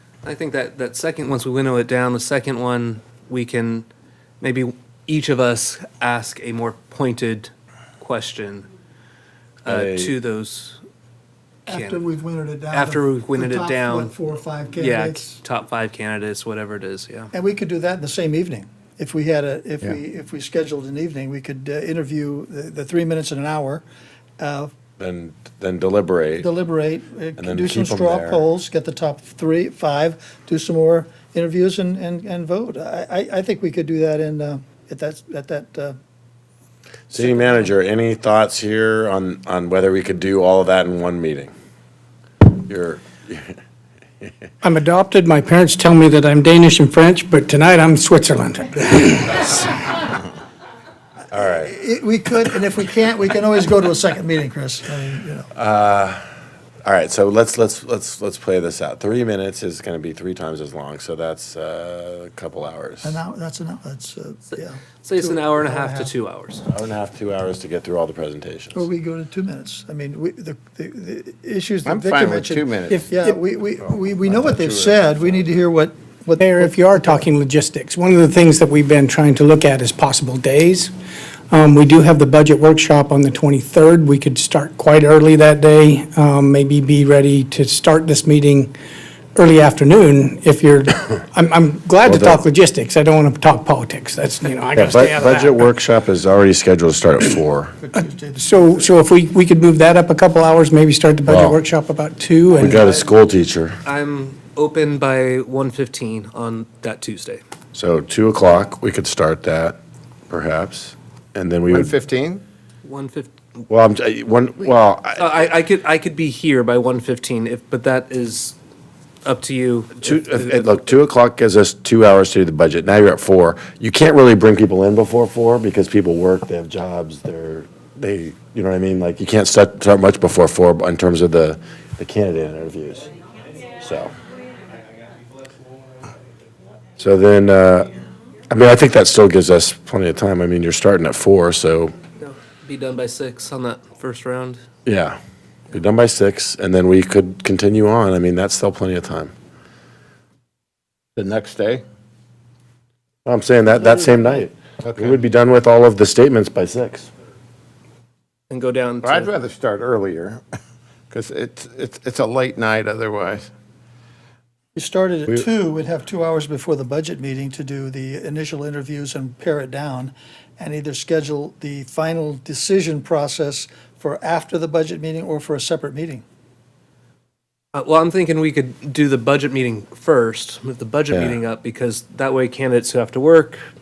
I think that, that second, once we winnow it down, the second one, we can, maybe each of us ask a more pointed question uh, I- to those. After candid- we've wintered it down. After the- we've wintered the it top, down. what, Four or five Yeah, candidates. top five candidates, whatever it is, yeah. And we could do that in the same evening. If we had a, if Yeah. we, if we scheduled an evening, we could uh, interview the, the three minutes in an hour, uh, then, then deliberate. deliberate, uh, then do some keep 'em straw there. polls, get the top three, five, do some more interviews and, and, and vote. I, I, I think we could do that in, uh, at that, at that, uh, City manager, any thoughts here on, on whether we could do all of that in one meeting? Your, I'm adopted. My parents tell me that I'm Danish and French, but tonight I'm Switzerland. it- we could, and if we can't, we can always go to a second meeting, Chris. I mean, you know. all right, so let's, let's, let's, let's play this out. Three minutes is gonna be three times as long, so that's uh, a couple hours. An Hour hour, that's an hour, that's, uh, yeah. Say it's an Two- hour and a half to two hours. and a half, two hours to get through all the Or presentations. we go to two minutes. I mean, we, the, the, the issues that I'm Victor fine mentioned. with two minutes. Oh, If, yeah, we, we, we, we know I what thought you they've were- said. We need to hear what, what. Mayor, if you are talking logistics, one of the things that we've been trying to look at is possible days. Um, We do have the budget workshop on the 23rd. We could start quite early that day, um, maybe be ready to start this meeting early afternoon if you're, I'm, I'm glad to Well, the- talk logistics. I don't want to talk politics. That's, you know, I got to stay out of that. Budget workshop is already scheduled to start at four. So, so if we, we could move that up a couple hours, maybe start the budget Well, workshop about two We and. got a school teacher, I'm open by one fifteen on that Tuesday. so two o'clock, we could start that, perhaps, and then we One would, fifteen? One fif, well, I'm, I- one, well, uh, I- I, I could, I could be here by one fifteen if, but that is up to you. Two, If- if- look, two o'clock gives us two hours to do the budget. Now you're at four. You can't really bring people in before four because people work, they have jobs, they're, they, you know what I mean? Like, you can't start, start much before four in terms of the, the candidate interviews, so. So then, uh, I mean, I think that still gives us plenty of time. I mean, you're starting at four, so, No, Be done by six on that first round. yeah. We're done by six, and then we could continue on. I mean, that's still plenty of time. The next day? I'm saying that, that same night. We would be done with all of the statements by six. and go down I'd to, rather start earlier, because it's, it's, it's a late night otherwise. We started at two, we'd have two hours before the budget meeting to do the initial interviews and pare it down and either schedule the final decision process for after the budget meeting or for a separate meeting. uh, well, I'm thinking we could do the budget meeting first, move the budget Yeah. meeting up, because that way candidates who have to work,